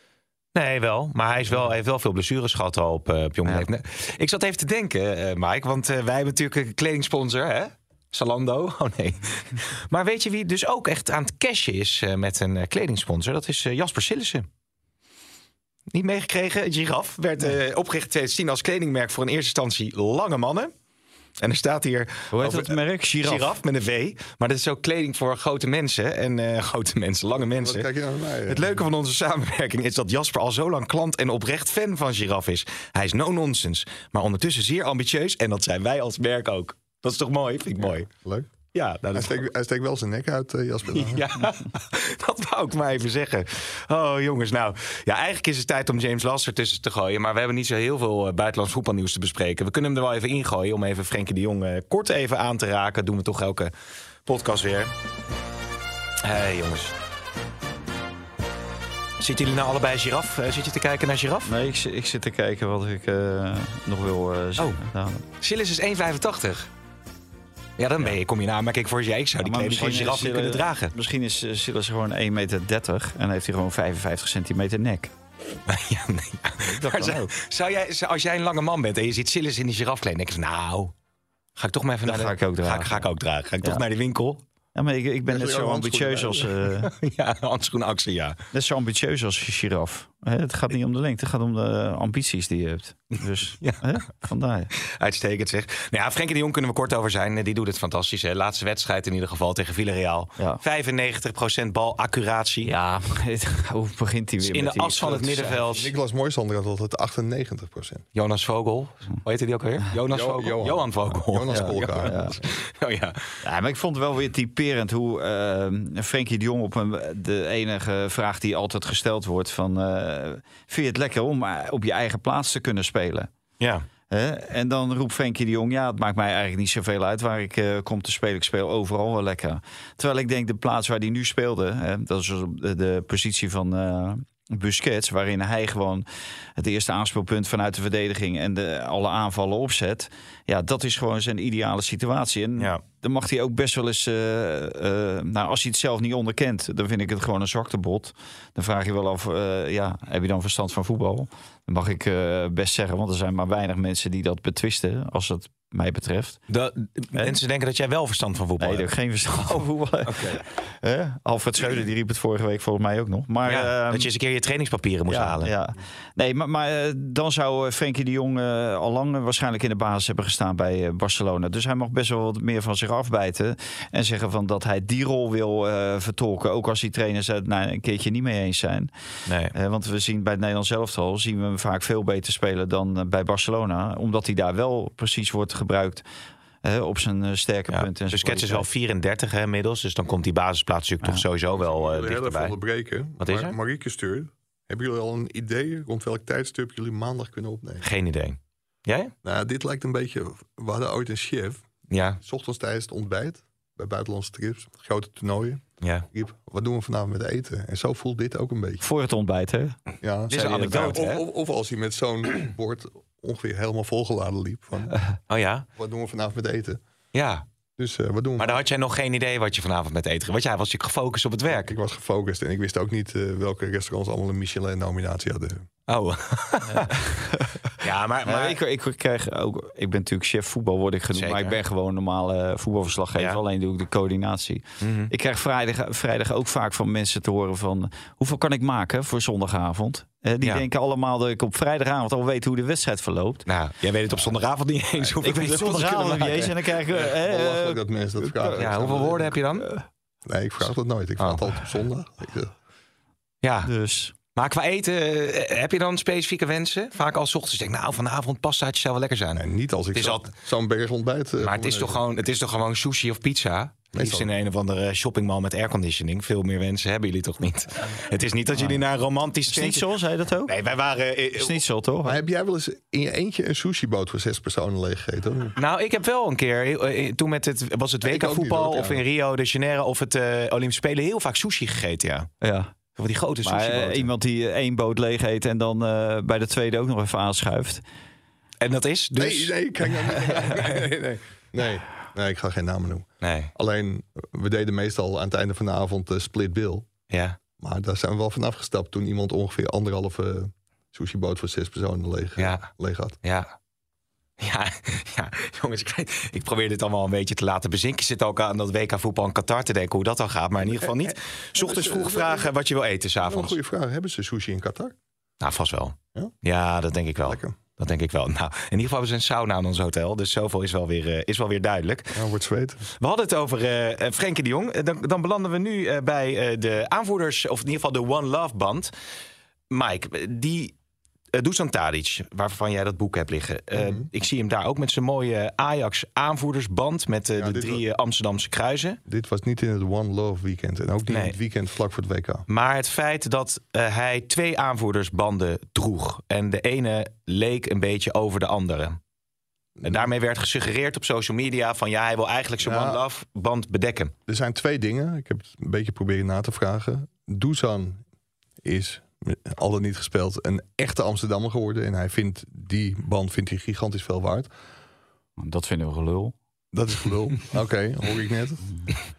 Nee, wel. Maar hij, is wel, hij heeft wel veel blessures gehad al op, eh, op jonge Ja. Ik zat even te denken, eh, Mike. Want eh, wij hebben natuurlijk een kledingsponsor, hè? Salando. Oh nee. maar weet je wie dus ook echt aan het cashen is eh, met een eh, kledingsponsor? Dat is eh, Jasper Sillissen. Niet meegekregen. Giraf werd eh, opgericht in 2010 als kledingmerk voor in eerste instantie lange mannen. En er staat hier... Hoe heet over- het merk? Giraf. Giraf met een V. Maar dat is ook kleding voor grote mensen. En eh, grote mensen, lange mensen. kijk je nou naar mij? Het leuke van onze samenwerking is dat Jasper al zo lang klant en oprecht fan van Giraf is. Hij is no nonsense, maar ondertussen zeer ambitieus en dat zijn wij als merk ook. Dat is toch mooi? Vind ik mooi. Leuk. Ja, nou, Hij dat steekt, hij steekt wel zijn nek uit, eh, Jasper. ja, dat wou ik maar even zeggen. Oh jongens, nou. Ja, eigenlijk is het tijd om James Lasser tussen te gooien. Maar we hebben niet zo heel veel eh, buitenlands voetbalnieuws te bespreken. We kunnen hem er wel even ingooien om even Frenkie de Jong eh, kort even aan te raken. doen we toch elke podcast weer. Hé hey, jongens. Zitten jullie nou allebei giraf? Zit je te kijken naar giraf? Nee, ik, zit- ik zit te kijken wat ik eh, nog wil eh zeggen. Oh. Nou, Silas is 1,85. Ja, dan ben je, kom je in aanmerking voor jij. Ik zou die maar kleding van giraf niet kunnen dragen. Misschien is eh, Silas gewoon 1,30 meter en heeft hij gewoon 55 centimeter nek. ja, nee. Dat Maar kan zou, ook. zou jij, zou- als jij een lange man bent en je ziet Silas in die girafkleding, denk je van, nou, ga ik toch maar even Dat naar de... ga ik ook Ga, dragen. ik- ga ik ook dragen. Ga ik toch naar die winkel? Ja, maar ik, ik ben net zo ambitieus als, eh, ja, handschoenactie, ja. net zo ambitieus als giraf. Het gaat niet om de lengte, het gaat om de ambities die je hebt. Dus Ja. hè, vandaar. Uitstekend zeg. Nou ja, Frenkie de Jong kunnen we kort over zijn. Die doet het fantastisch. Hè. Laatste wedstrijd in ieder geval tegen Villarreal. Ja. 95% balaccuratie. Ja, hoe begint hij weer in met de die as van het middenveld. Niklas Mooisander had altijd 98 procent. Jonas Vogel. Hoe heette die ook alweer? Jonas Jo- Vogel? Johan. Johan Vogel. Jonas Ja, Polka. Johan. Oh ja. Ja, maar ik vond het wel weer typerend hoe eh Frenkie de Jong op een, de enige vraag die altijd gesteld wordt van... eh, vind je het lekker om eh, op je eigen plaats te kunnen spelen? Ja. En dan roept Frenkie de Jong, ja, het maakt mij eigenlijk niet zoveel uit waar ik eh, kom te spelen. Ik speel overal wel lekker. Terwijl ik denk, de plaats waar hij nu speelde, hè, dat is de, de positie van, eh, Busquets, waarin hij gewoon het eerste aanspeelpunt vanuit de verdediging en de, alle aanvallen opzet. Ja, dat is gewoon zijn ideale situatie. En Ja. dan mag hij ook best wel eens, eh, nou als hij het zelf niet onderkent, dan vind ik het gewoon een zwaktebod. Dan vraag je wel af, eh, ja, heb je dan verstand van voetbal? Dat mag ik best zeggen, want er zijn maar weinig mensen die dat betwisten, als het mij betreft. Dat, mensen denken dat jij wel verstand van voetbal Nee, hebt. heb ik geen verstand van voetbal. Hè? Alfred Schreuder, die riep het vorige week volgens mij ook nog. Maar, Ja, ehm, dat je eens een keer je trainingspapieren moest ja, halen. Ja. Nee, maar, maar dan zou Frenkie de Jong al lang waarschijnlijk in de basis hebben gestaan bij eh, Barcelona. Dus hij mag best wel wat meer van zich afbijten. En zeggen van dat hij die rol wil eh, vertolken. Ook als die trainers het nou, een keertje niet mee eens zijn. Nee. Eh, want we zien bij het Nederlands elftal zien we hem vaak veel beter spelen dan bij Barcelona. Omdat hij daar wel precies wordt gebruikt op zijn sterke Ja. punten. en Dus zijn Skets is wel kwaliteit. 34 hè, inmiddels. Dus dan komt die basisplaats natuurlijk toch sowieso wel Ik even dichterbij. onderbreken. Wat is Maar er? Marieke stuurt. Hebben jullie al een idee rond welk tijdstip jullie maandag kunnen opnemen? Geen idee. Jij? Nou, dit lijkt een beetje... We hadden ooit een chef. Ja. S ochtends tijdens het ontbijt. Bij buitenlandse trips. Grote toernooien. ja. Riep, wat doen we vanavond met eten? En zo voelt dit ook een beetje. Voor het ontbijt, hè? Ja, Dit is een anekdote, of, hè? of, of als hij met zo'n bord ongeveer helemaal volgeladen liep. Van, Oh ja? wat doen we vanavond met eten? Ja. Dus eh, wat doen we? Maar dan had jij nog geen idee wat je vanavond met eten ging. Want jij was je gefocust op het werk. Ik was gefocust en ik wist ook niet eh, welke restaurants allemaal een Michelin-nominatie hadden. Oh. ja, maar... Maar maar ik, ik krijg ook, ik ben natuurlijk chef voetbal, word ik genoemd. Zeker. Maar ik ben gewoon een normale voetbalverslaggever. Ja. Alleen doe ik de coördinatie. Mhm. Ik krijg vrijdag, vrijdag ook vaak van mensen te horen van... hoeveel kan ik maken voor zondagavond? Eh, die Ja. denken allemaal dat ik op vrijdagavond al weet hoe de wedstrijd verloopt. Nou, jij weet het op zondagavond niet eens. hoeveel ik weet het zondagavond kunnen niet eens. En dan krijg ik... eh, eh, Belachelijk dat mensen dat vragen. Ja, hoeveel woorden heb je dan? Nee, ik vraag dat nooit. Ik vraag Oh. het altijd op zondag. Ja. dus... Maar qua eten, eh, heb je dan specifieke wensen? Vaak als 's ochtends denk ik, nou, vanavond pastaatjes zou wel lekker zijn. nee, niet als ik is zo- al- zo'n berg ontbijt... eh, Maar het is, toch gewoon, het is toch gewoon sushi of pizza? Liefst in een of andere shoppingmall met airconditioning. Veel meer wensen hebben jullie toch niet? Het is niet dat jullie naar een romantisch Is zo, zei je dat ook? Nee, wij waren... Is niet zo, toch? Maar heb jij wel eens in je eentje een sushiboot voor zes personen leeggegeten? Nou, ik heb wel een keer, toen met het, was het WK voetbal of in Rio de Janeiro of het Olympische Spelen heel vaak sushi gegeten, ja. Ja. Van die grote Maar sushi eh, iemand die eh, één boot leeg eet en dan eh, bij de tweede ook nog even aanschuift. En dat is dus... Nee, nee, kijk niet. nee, nee, nee. nee, nee, ik ga geen namen noemen. Nee, Alleen, we deden meestal aan het einde van de avond eh, split bill. ja. Maar daar zijn we wel vanaf gestapt toen iemand ongeveer anderhalve sushiboot voor zes personen leeg, Ja. leeg had. Ja. Ja, ja, jongens, ik, weet, ik probeer dit allemaal een beetje te laten bezinken. Ik zit ook aan dat WK voetbal in Qatar te denken hoe dat dan gaat. Maar in ieder geval niet. ochtends vroeg vragen wat je wil eten Wel een s'avonds. goede vraag. Hebben ze sushi in Qatar? Nou, vast wel. Ja? Ja, dat denk ik wel. Lekker. Dat denk ik wel. Nou, in ieder geval hebben ze een sauna in ons hotel. Dus zoveel is wel weer, eh, is wel weer duidelijk. Ja, wordt zweet. We hadden het over eh, Frenkie de Jong. Dan, dan belanden we nu bij de aanvoerders, of in ieder geval de One Love band. Mike, die uh, Dusan Tadic, waarvan jij dat boek hebt liggen. eh, Mhm. Ik zie hem daar ook met zijn mooie Ajax aanvoerdersband met eh, Ja, de drie Amsterdamse kruisen. Dit was niet in het One Love weekend. En ook niet Nee. in het weekend vlak voor het WK. Maar het feit dat hij twee aanvoerdersbanden droeg en de ene leek een beetje over de andere. En daarmee werd gesuggereerd op social media van ja, hij wil eigenlijk zijn Ja. One Love band bedekken. Er zijn twee dingen. Ik heb het een beetje proberen na te vragen. Dusan is al dan niet gespeeld een echte Amsterdammer geworden. En hij vindt die band vindt hij gigantisch veel waard. Dat vinden we gelul. Dat is gelul. Oké, hoor ik net.